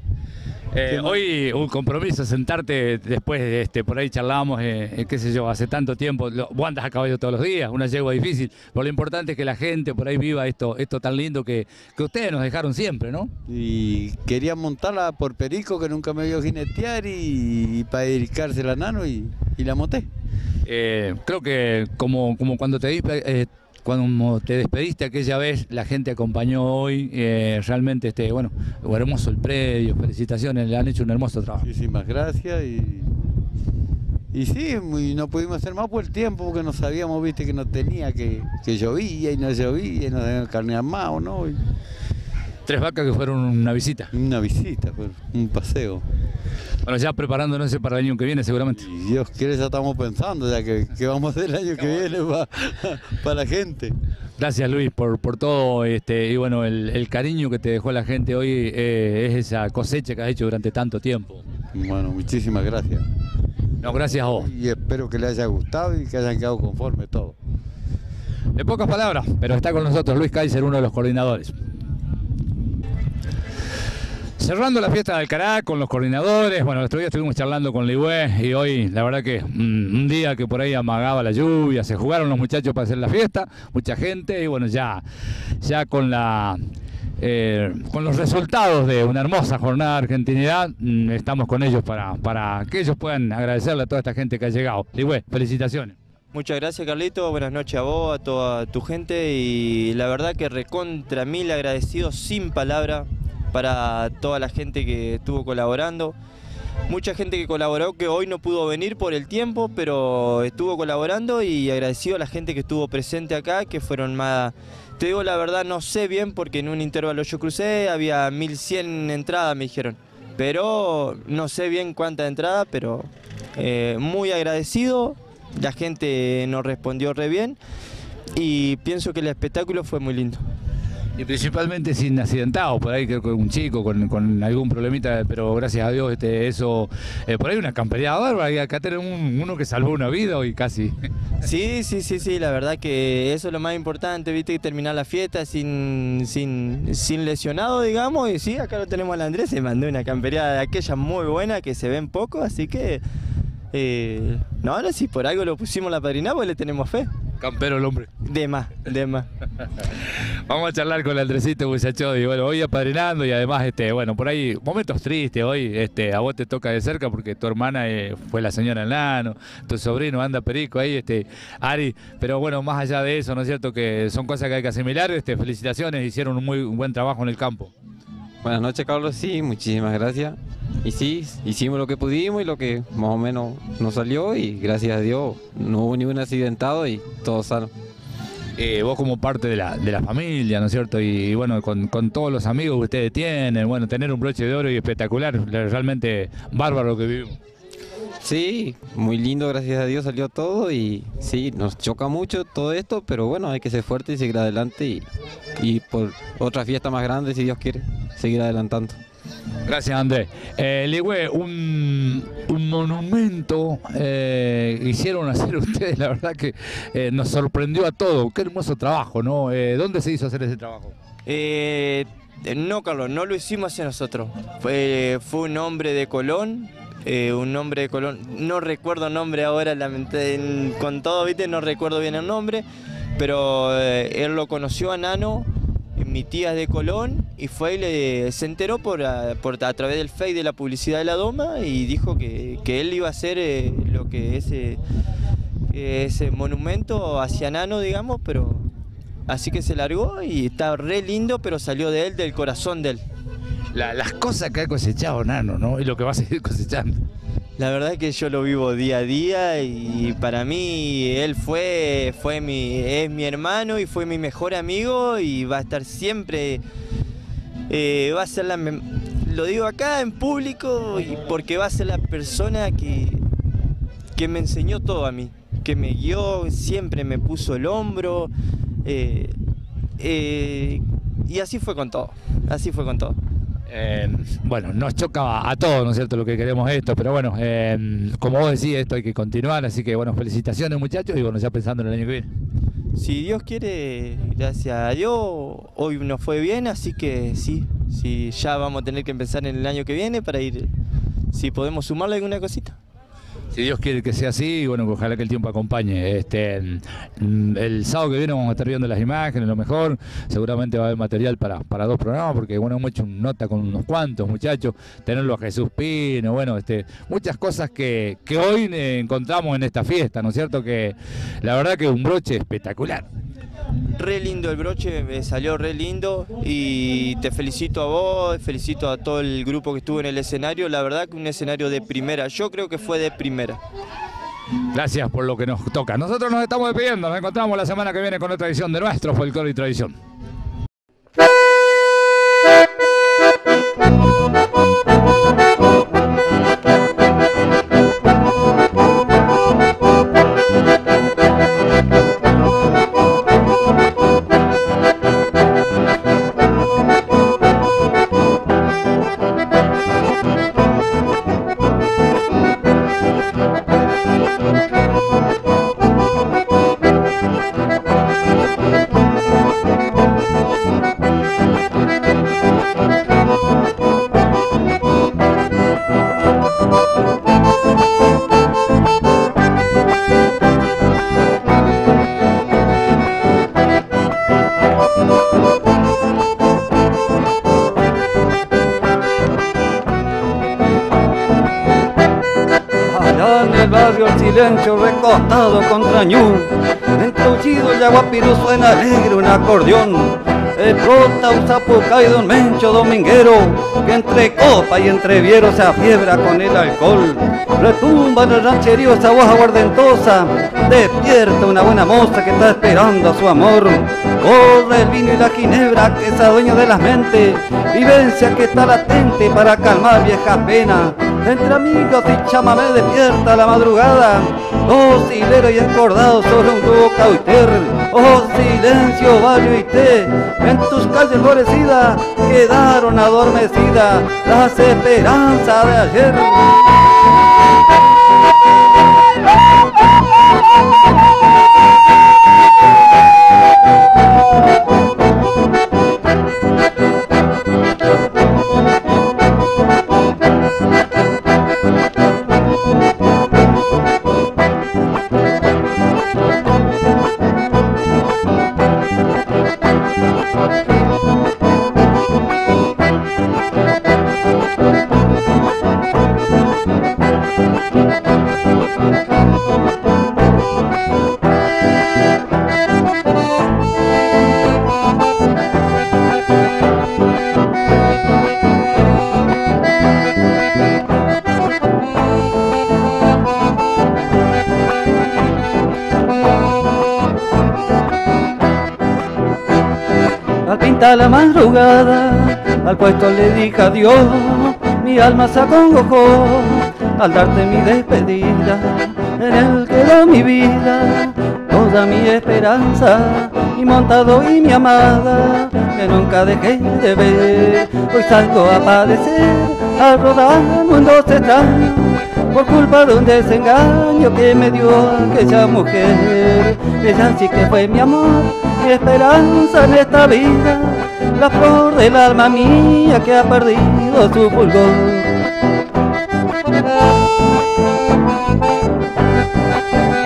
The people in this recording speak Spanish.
Eh, hoy un compromiso, sentarte después, de este, por ahí charlábamos, eh, eh, qué sé yo, hace tanto tiempo, lo, vos andas a caballo todos los días, una yegua difícil, pero lo importante es que la gente por ahí viva esto, esto tan lindo que, que ustedes nos dejaron siempre, ¿no? Y quería montarla por Perico, que nunca me vio jinetear, y, y para dedicársela a Nano, y, y la monté. Eh, creo que como, como cuando te eh, cuando te despediste aquella vez, la gente acompañó hoy, eh, realmente, este, bueno, hermoso el predio, felicitaciones, le han hecho un hermoso trabajo. Muchísimas gracias y. Y sí, muy- no pudimos hacer más por el tiempo porque no sabíamos, viste, que no tenía, que, que llovía y no llovía y no teníamos carne armado, ¿no? Y Tres vacas que fueron una visita. una visita, un paseo. Bueno, ya preparándonos para el año que viene seguramente. Y Dios quiere, ya estamos pensando ya que, que vamos a hacer el año que viene para la gente. Gracias Luis por, por todo este, y bueno, el, el cariño que te dejó la gente hoy eh, es esa cosecha que has hecho durante tanto tiempo. Bueno, muchísimas gracias. No, gracias a vos. Y espero que les haya gustado y que hayan quedado conforme todo. De pocas palabras, pero está con nosotros Luis Kaiser, uno de los coordinadores. Cerrando la fiesta del Cará con los coordinadores, bueno, el otro día estuvimos charlando con Ligüe y hoy la verdad que mm, un día que por ahí amagaba la lluvia, se jugaron los muchachos para hacer la fiesta, mucha gente y bueno, ya, ya con la... eh, con los resultados de una hermosa jornada de argentinidad, mm, estamos con ellos para, para que ellos puedan agradecerle a toda esta gente que ha llegado. Ligüe, felicitaciones. Muchas gracias Carlito, buenas noches a vos, a toda tu gente y la verdad que recontra mil agradecido sin palabra para toda la gente que estuvo colaborando. Mucha gente que colaboró que hoy no pudo venir por el tiempo, pero estuvo colaborando y agradecido a la gente que estuvo presente acá, que fueron más... Te digo la verdad, no sé bien porque en un intervalo yo crucé, había 1100 entradas me dijeron, pero no sé bien cuántas entradas, pero eh, muy agradecido, la gente nos respondió re bien y pienso que el espectáculo fue muy lindo. Y principalmente sin accidentados, por ahí creo que un chico con, con algún problemita, pero gracias a Dios este, eso, eh, por ahí una campería bárbara, y acá tenemos un- uno que salvó una vida y casi. Sí, sí, sí, sí, la verdad que eso es lo más importante, viste, que terminar la fiesta sin, sin, sin lesionado, digamos, y sí, acá lo tenemos al Andrés, se mandó una campería de aquella muy buena que se ven poco, así que, eh, no, no, si por algo lo pusimos la padrina, pues le tenemos fe. Campero el hombre. De más, de más. Vamos a charlar con el Andresito muchacho y bueno, hoy apadrinando y además, este, bueno, por ahí momentos tristes hoy, este, a vos te toca de cerca porque tu hermana eh, fue la señora Enlano, tu sobrino anda perico ahí, este, Ari, pero bueno, más allá de eso, ¿no es cierto? Que son cosas que hay que asimilar, este, felicitaciones, hicieron un muy buen trabajo en el campo. Buenas noches, Carlos. Sí, muchísimas gracias. Y sí, hicimos lo que pudimos y lo que más o menos nos salió y gracias a Dios no hubo ningún accidentado y todo sano. Eh, vos como parte de la, de la familia, ¿no es cierto? Y, bueno, con, con todos los amigos que ustedes tienen, bueno, tener un broche de oro y espectacular, realmente bárbaro lo que vivimos. Sí, muy lindo, gracias a Dios salió todo y sí, nos choca mucho todo esto, pero bueno, hay que ser fuerte y seguir adelante y, y por otra fiesta más grande, si Dios quiere, seguir adelantando. Gracias, Andrés. Eh, Ligüe, un, un monumento eh, hicieron hacer ustedes, la verdad que eh, nos sorprendió a todos. Qué hermoso trabajo, ¿no? Eh, ¿Dónde se hizo hacer ese trabajo? Eh, no, Carlos, no lo hicimos hacia nosotros. Fue, fue un hombre de Colón, eh, un hombre de Colón, no recuerdo el nombre ahora, con todo, viste, no recuerdo bien el nombre, pero eh, él lo conoció a Nano, mi tía es de Colón, y fue y le, se enteró por a, a través del Face de la publicidad de la Doma y dijo que, que él iba a hacer eh, lo que ese, ese monumento hacia Nano, digamos, pero así que se largó y está re lindo, pero salió de él, del corazón de él. La- las cosas que ha cosechado Nano, ¿no? Y lo que va a seguir cosechando. La verdad es que yo lo vivo día a día y para mí él fue, fue mi, es mi hermano y fue mi mejor amigo y va a estar siempre, eh, va a ser la, lo digo acá en público y porque va a ser la persona que, que me enseñó todo a mí, que me guió, siempre me puso el hombro eh, eh, y así fue con todo, así fue con todo. Eh, bueno, nos choca a todos, ¿no es cierto?, lo que queremos esto, pero bueno, eh, como vos decís, esto hay que continuar, así que bueno, felicitaciones muchachos y bueno, ya pensando en el año que viene. Si Dios quiere, gracias a Dios, hoy nos fue bien, así que sí, sí, ya vamos a tener que empezar en el año que viene para ir, si podemos sumarle alguna cosita. Si Dios quiere que sea así, bueno, ojalá que el tiempo acompañe. Este, mm, el sábado que viene vamos a estar viendo las imágenes, lo mejor. Seguramente va a haber material para, para dos programas, porque bueno, hemos hecho una nota con unos cuantos muchachos, tenerlo a Jesús Pino, bueno, este, muchas cosas que, que hoy eh, encontramos en esta fiesta, ¿no es cierto? Que la verdad que un broche espectacular. Re lindo el broche, me salió re lindo y te felicito a vos, felicito a todo el grupo que estuvo en el escenario, la verdad que un escenario de primera, yo creo que fue de primera. Gracias por lo que nos toca. Nosotros nos estamos despidiendo, nos encontramos la semana que viene con otra edición de nuestro folclore y tradición. Silencio recostado contra ñu. Entre aullido y aguapirú suena alegre un acordeón. El prota un zapucay don Mencho dominguero Que entre copa y entre viero se afiebra con el alcohol. Retumba en el rancherío esa voz aguardentosa Despierta una buena moza que está esperando a su amor. Corre el vino y la ginebra que es dueño de las mentes Vivencia que está latente para calmar viejas penas entre amigos y chamamé despierta la madrugada. Dos hileros y encordados sobre un dúo cauiter Oh silencio, barrio y té. En tus calles florecidas quedaron adormecidas Las esperanzas de ayer La madrugada, al puesto le dije adiós, mi alma se acongojó al darte mi despedida, en él quedó mi vida, toda mi esperanza, mi montado y mi amada, que nunca dejé de ver, hoy salgo a padecer, al rodar mundos extraños, por culpa de un desengaño que me dio aquella mujer, ella sí que fue mi amor, mi esperanza en esta vida, la flor del alma mía que ha perdido su fulgor.